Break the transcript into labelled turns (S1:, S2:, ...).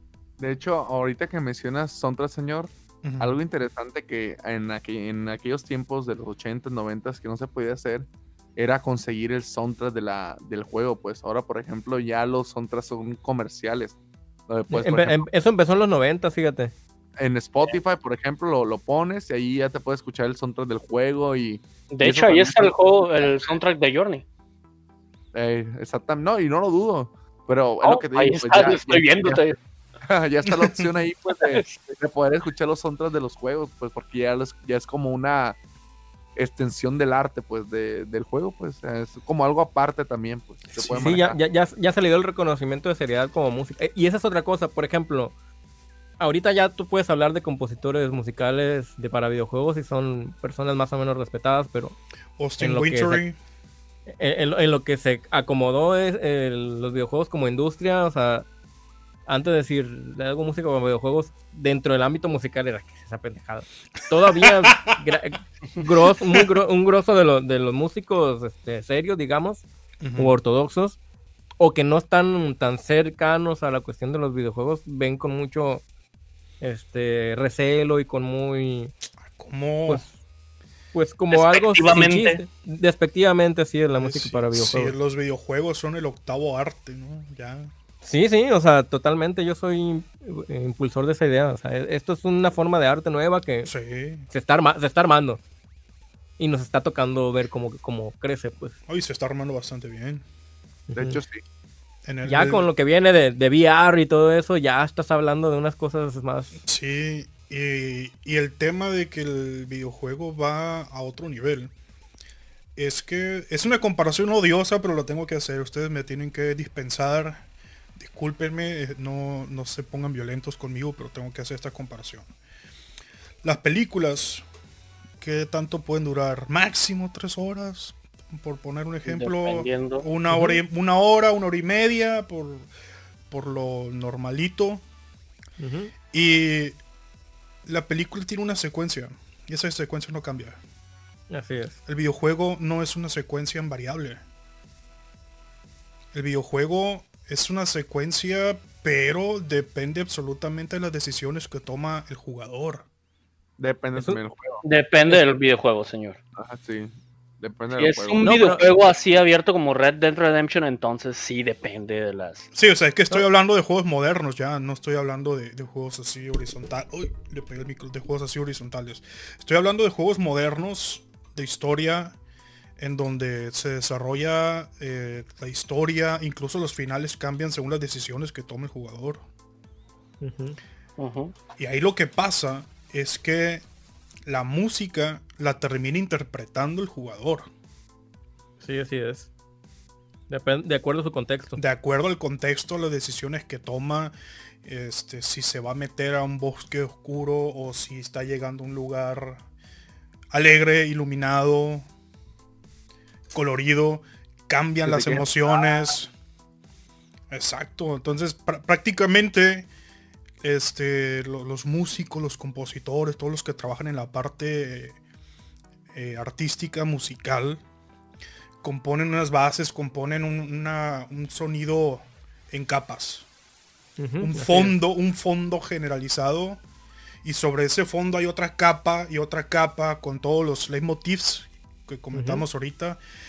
S1: De hecho, ahorita que mencionas Soundtrack, señor, algo interesante que en, aqu- en aquellos tiempos de los 80, 90 que no se podía hacer era conseguir el soundtrack de la, del juego. Pues ahora, por ejemplo, ya los soundtracks son comerciales.
S2: Empe-
S1: ejemplo,
S2: em- eso empezó en los 90, fíjate.
S1: en Spotify, por ejemplo, lo, lo pones y ahí ya te puedes escuchar el soundtrack del juego y
S3: De
S1: Y
S3: hecho, ahí está el juego, el soundtrack de Journey.
S1: eh, exactamente, no, y no lo dudo. Pero es
S3: Oh,
S1: lo que te
S3: ahí
S1: digo, pues,
S3: está,
S1: ya-
S3: lo estoy
S1: ya-
S3: viéndote.
S1: ya, ya está la opción ahí pues, de, de poder escuchar los soundtracks de los juegos, pues porque ya, los- ya es como una extensión del arte, pues, de- del juego, pues, es como algo aparte también, pues. se
S4: Sí,
S1: puede
S2: Sí, ya, ya, ya, ya se le dio el reconocimiento de seriedad como música. Eh, Y esa es otra cosa, por ejemplo, ahorita ya tú puedes hablar de compositores musicales de para videojuegos y son personas más o menos respetadas, pero
S4: Austin
S2: en lo que
S4: Wintory.
S2: en, en- en lo que se acomodó es el- los videojuegos como industria, o sea, antes de decir le hago música para videojuegos, dentro del ámbito musical era que es esa pendejada. Todavía gros- muy gro- un grosso de, los de los músicos este, serios, digamos,
S4: Ujú.
S2: u ortodoxos, o que no están tan cercanos a la cuestión de los videojuegos, ven con mucho este recelo y con muy
S4: ¿Cómo?
S2: pues, pues como algo
S3: Despectivamente.
S2: despectivamente sí es la música
S4: Sí,
S2: para
S4: sí,
S2: videojuegos.
S4: los videojuegos son el octavo arte, ¿no? Ya.
S2: Sí, sí, o sea, totalmente yo soy eh, impulsor de esa idea, o sea, e- esto es una forma de arte nueva que
S4: Sí.
S2: se está, arma- se está armando y nos está tocando ver cómo, cómo crece, pues.
S4: Hoy se está armando bastante bien.
S1: De hecho, sí.
S4: En el-
S2: ya con lo que viene de, de VR y todo eso, ya estás hablando de unas cosas más
S4: Sí, y, y el tema de que el videojuego va a otro nivel. Es que es una comparación odiosa, pero lo tengo que hacer. Ustedes me tienen que dispensar. Discúlpenme, eh, no, no se pongan violentos conmigo, pero tengo que hacer esta comparación. Las películas, ¿qué tanto pueden durar? Máximo tres horas, por poner un ejemplo. Una hora, y- una hora, una hora y media, por, por lo normalito. Y la película tiene una secuencia. Y esa secuencia no cambia.
S2: Así es.
S4: El videojuego no es una secuencia invariable. El videojuego es una secuencia, pero depende absolutamente de las decisiones que toma el jugador.
S1: Depende
S2: Eso-
S1: del juego.
S3: Depende del videojuego, señor.
S1: Ajá, sí. Depende
S3: Si
S1: del
S3: es
S1: juego.
S3: un
S2: No, pero-
S3: videojuego así abierto como Red Dead Redemption, entonces sí depende de las.
S4: Sí, o sea, es que estoy hablando de juegos modernos ya, no estoy hablando de, de juegos así horizontales. Uy, le pegué el micro, de juegos así horizontales. Estoy hablando de juegos modernos, de historia, en donde se desarrolla eh, la historia, incluso los finales cambian según las decisiones que tome el jugador. Y ahí lo que pasa es que la música la termina interpretando el jugador,
S2: Sí, así es. De acuerdo a su contexto.
S4: de acuerdo al contexto, las decisiones que toma, este, si se va a meter a un bosque oscuro o si está llegando a un lugar alegre, iluminado, colorido, cambian las emociones. Exacto, entonces prá- prácticamente este, lo- los músicos, los compositores, todos los que trabajan en la parte eh, artística, musical, componen unas bases, componen un, una- un sonido en capas, un
S2: es.
S4: fondo, un fondo generalizado, y sobre ese fondo hay otra capa y otra capa con todos los leitmotivs que comentamos ahorita,